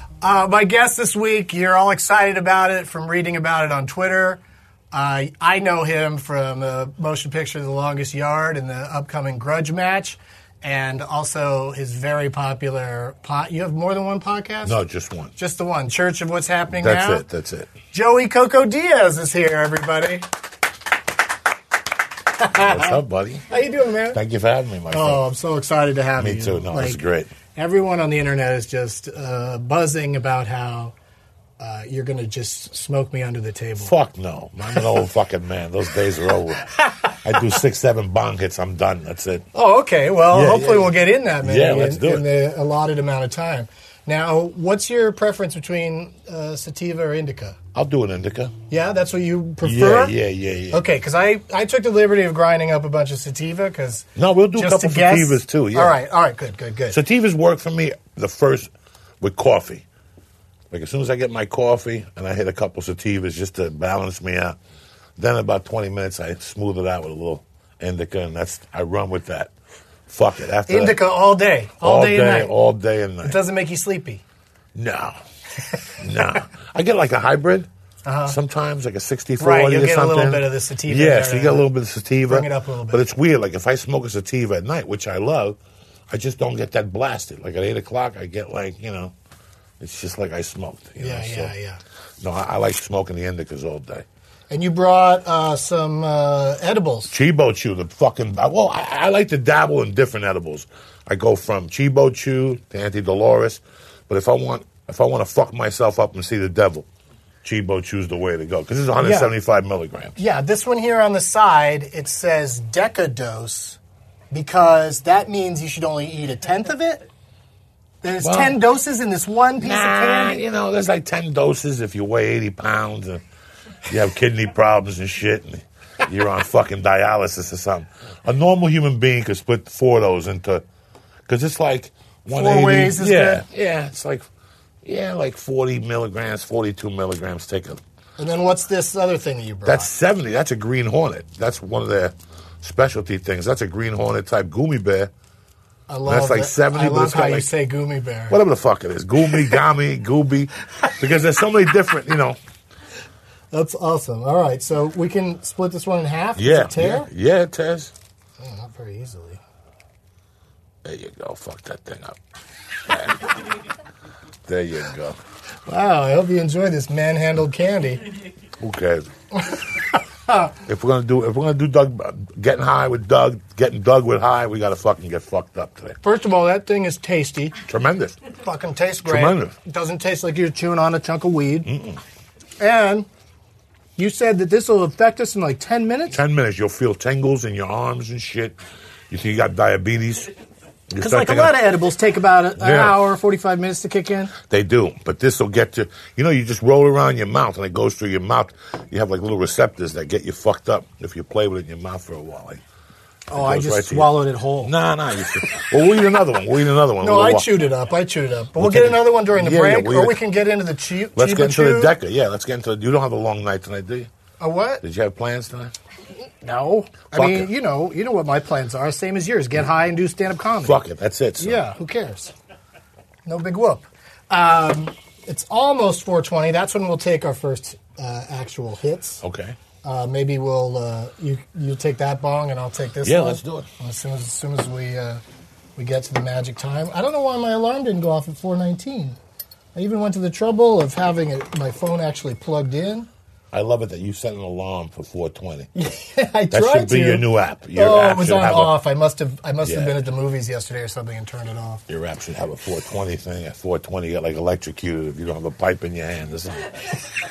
Uh, my guest this week, you're all excited about it from reading about it on Twitter. Uh, I know him from the motion picture The Longest Yard and the upcoming Grudge Match, and also his very popular pot. You have more than one podcast? No, just one. Just the one, Church of What's Happening That's Now. it. That's it. Joey Coco Diaz is here, everybody. What's up, buddy? How you doing, man? Thank you for having me, my Oh, friend. I'm so excited to have Me you. too. No, it's great. Everyone on the internet is just uh, buzzing about how uh, you're going to just smoke me under the table. Fuck no. I'm an old fucking man. Those days are over. I do six, seven bong hits. I'm done. That's it. Oh, okay. Well, Yeah, hopefully yeah. we'll get in that maybe Yeah, let's in, do in the allotted amount of time. Now, what's your preference between uh, sativa or indica? I'll do an indica. Yeah, that's what you prefer. Yeah, yeah, yeah, yeah. Okay, because I, I took the liberty of grinding up a bunch of sativa because No, we'll do a couple sativas too. Yeah. All right, all right, good, good, good. Sativas work for me the first with coffee. Like as soon as I get my coffee and I hit a couple sativas just to balance me out. Then about twenty minutes I smooth it out with a little indica and that's I run with that. Fuck it. After that- indica all day, all, day, and night. all day and night. it doesn't make you sleepy. No. no. I get like a hybrid. Sometimes like a 60 40 Uh-huh. Right, you'll or get a little something. bit of the sativa Yeah, there so you to get a little bit of sativa. bring it up a little bit. But it's weird. Like if I smoke a sativa at night, which I love, I just don't get that blasted. Like at 8 o'clock, I get like, you know, it's just like I smoked. you Yeah, know, so- yeah, yeah. No, I, I like smoking the indicas all day. And you brought uh, some uh, edibles. Chibo Chew, the fucking. Well, I, I like to dabble in different edibles. I go from Chibo Chew to Auntie Dolores, but if I want if I want to fuck myself up and see the devil, Chibo Chew's the way to go because it's 175 milligrams. Yeah, this one here on the side it says decadose because that means you should only eat a tenth of it. There's Wow. ten doses in this one piece of Nah, candy. you know, there's like 10 doses if you weigh 80 pounds and you have kidney problems and shit. And you're on fucking dialysis or something. A normal human being could split four of those into, because it's like 180. ways is yeah, good? yeah, it's like, yeah, like 40 milligrams, 42 milligrams. Take a, And then what's this other thing that you brought? that's 70. That's a green hornet. That's one of their specialty things. That's a green hornet type gummy bear. I love that's like that- 70, I but love it's got how you like- say gummy bear. Whatever the fuck it is, Gumi, Gami, Gooby, because there's so many different, you know. That's awesome. All right, so we can split this one in half. Does Yeah, it yeah, tear? yeah, it tears. Oh, not very easily. There you go. Fuck that thing up. there you go. Wow, I hope you enjoy this manhandled candy. Who cares? if we're gonna do, if we're gonna do Doug getting high with Doug, getting Doug with high, we gotta fucking get fucked up today. First of all, that thing is tasty. Tremendous. Fucking tastes great. Tremendous. It doesn't taste like you're chewing on a chunk of weed. And you said that this will affect us in like 10 minutes? Ten minutes, you'll feel tingles in your arms and shit. You think you got diabetes? Because like a lot of edibles take about a, an Yeah. hour, 45 minutes to kick in. They do, but this will get you. You know, you just roll around your mouth, and it goes through your mouth. You have like little receptors that get you fucked up if you play with it in your mouth for a while. Like, Oh, I goes just right to you. swallowed it whole. nah, nah. You should. well, we'll eat another one. We'll eat another one. No, We'll I wa- chewed it up. I chewed it up. But we'll, We'll get take it- another one during the Yeah, yeah, break, we- or we can get into the chew. Let's Chiba get into Chew. the Decker. Yeah, let's get into. You don't have a long night tonight, do you? A what? Did you have plans tonight? No. I Fuck mean, it. you know, you know what my plans are. Same as yours. Get high and do stand-up comedy. Fuck it. That's it. son. Yeah, who cares? No big whoop. Um, it's almost 420. That's when we'll take our first uh, actual hits. Okay. Uh, maybe we'll uh, you you take that bong and I'll take this. Yeah, one. let's do it. As soon as, as soon as we uh, we get to the magic time. I don't know why my alarm didn't go off at 419. I even went to the trouble of having it, my phone actually plugged in. I love it that you set an alarm for 420. I That tried should be to. your new app. Your oh, app it was should on have a- off. I must have I must have Yeah. been at the movies yesterday or something and turned it off. Your app should have a 420 thing. At 420, you get like electrocuted if you don't have a pipe in your hand or something.